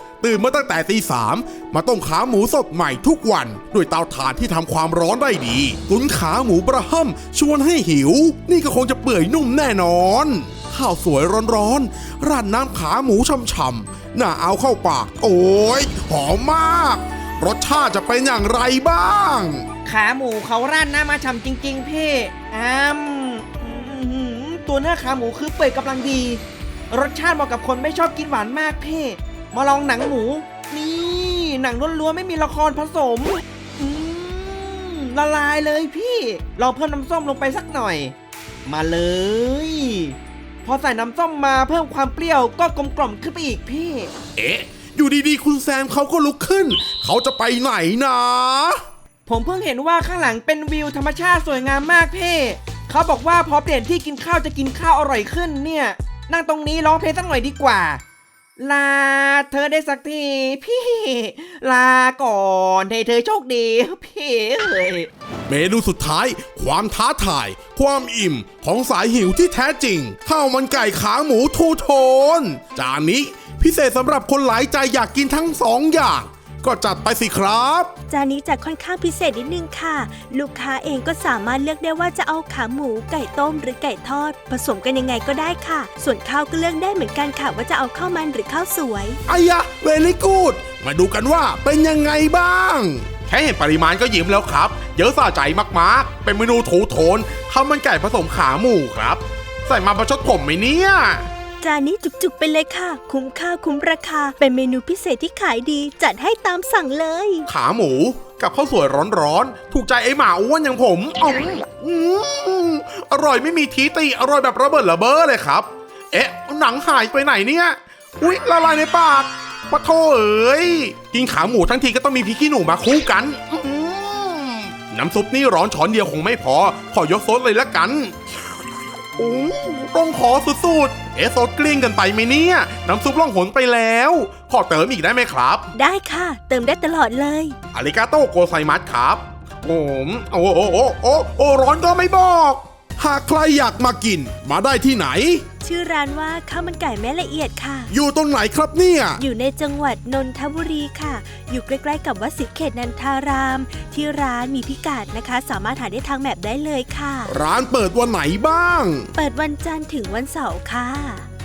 ตื่นมาตั้งแต่ตีสามมาต้มขาหมูสดใหม่ทุกวันด้วยเตาถ่านที่ทำความร้อนได้ดีตุนขาหมูประห่มชวนให้หิว นี่ก็คงจะเปื่อยนุ่มแน่นอน ข้าวสวยร้อนๆราดน้ำขาหมูช่ำๆน่าเอาเข้าปาก โอ้ยหอมมาก รสชาติจะเป็นอย่างไรบ้าง ขาหมูเขาราดหน้ามาฉ่ำจริงๆเพ่อ้ามอื้อหือตัวเนื้อขาหมูคือเปื่อยกำลังดี รสชาติเหมาะกับคนไม่ชอบกินหวานมากเพ่ มาลองหนังหมู นี่ หนังล้วนๆไม่มีละครผสมอืมละลายเลยพี่ลองเพิ่มน้ำส้มลงไปสักหน่อย มาเลย พอใส่น้ำส้มมาเพิ่มความเปรี้ยวก็กลมกล่อมขึ้นไปอีกพี่ เอ๊ะ อยู่ดีๆ คุณแซมเขาก็ลุกขึ้น เขาจะไปไหนนะ ผมเพิ่งเห็นว่าข้างหลังเป็นวิวธรรมชาติสวยงามมากเพ่เขาบอกว่าพอเปลี่ยนที่กินข้าวจะกินข้าวอร่อยขึ้นเนี่ย นั่งตรงนี้ร้องเพลงสักหน่อยดีกว่า ลาเธอได้สักทีพี่ ลาก่อนให้เธอโชคดีพี่เอ้ยเมนูสุดท้าย ความท้าทาย ความอิ่มของสายหิวที่แท้จริง ข้าวมันไก่ขาหมูทูโทน จานนี้พิเศษสำหรับคนหลายใจอยากกินทั้งสองอย่าง ก็จัดไปสิครับ จานนี้จะค่อนข้างพิเศษนิดนึงค่ะ ลูกค้าเองก็สามารถเลือกได้ว่าจะเอาขาหมูไก่ต้มหรือไก่ทอด ผสมกันยังไงก็ได้ค่ะ ส่วนข้าวก็เลือกได้เหมือนกันค่ะ ว่าจะเอาข้าวมันหรือข้าวสวยอายะเวลิกูดมาดูกันว่าเป็นยังไงบ้าง แค่เห็นปริมาณก็ยิ้มแล้วครับ เยอะสะใจมากๆ เป็นเมนูถูโทนข้าวมันไก่ผสมขาหมูครับ ใส่มาประชดผมไหมเนี่ย จานนี้จุกๆไปเลยค่ะ คุ้มค่าคุ้มราคา เป็นเมนูพิเศษที่ขายดีจัดให้ตามสั่งเลย ขาหมูกับข้าวสวยร้อนๆ ถูกใจไอ้หมาอ้วนอย่างผมอ๋อมอืมอร่อยไม่มีทีติอร่อยแบบระเบิดระเบ้อเลยครับ เอ๊ะ หนังหายไปไหนเนี่ย อุ๊ย ละลายในปากปะโถเอ้ยกินขาหมูทั้งทีก็ต้องมีพริกขี้หนูมาคู่กัน น้ำซุปนี่ร้อนช้อนเดียวคงไม่พอ ขอยกซดเลยละกัน โอ้ต้องขอสุดๆ เอ๊ะซดกลิ้งกันไปไหมเนี่ย น้ำซุปล่องหนไปแล้ว ขอเติมอีกได้ไหมครับ ได้ค่ะ เติมได้ตลอดเลย อาริกาโตโกไซมัสครับผมโอ้โอ้โอ้โอ้โอ้ร้อนก็ไม่บอก หากใครอยากมากิน มาได้ที่ไหน ชื่อร้านว่าข้าวมันไก่แม่ละเอียดค่ะ อยู่ตรงไหนครับเนี่ย อยู่ในจังหวัดนนทบุรีค่ะ อยู่ใกล้ๆกับวัดสิเขตนันทาราม ที่ร้านมีพิกัดนะคะ สามารถหาได้ทางแมปได้เลยค่ะ ร้านเปิดวันไหนบ้าง เปิดวันจันทร์ถึงวันเสาร์ค่ะ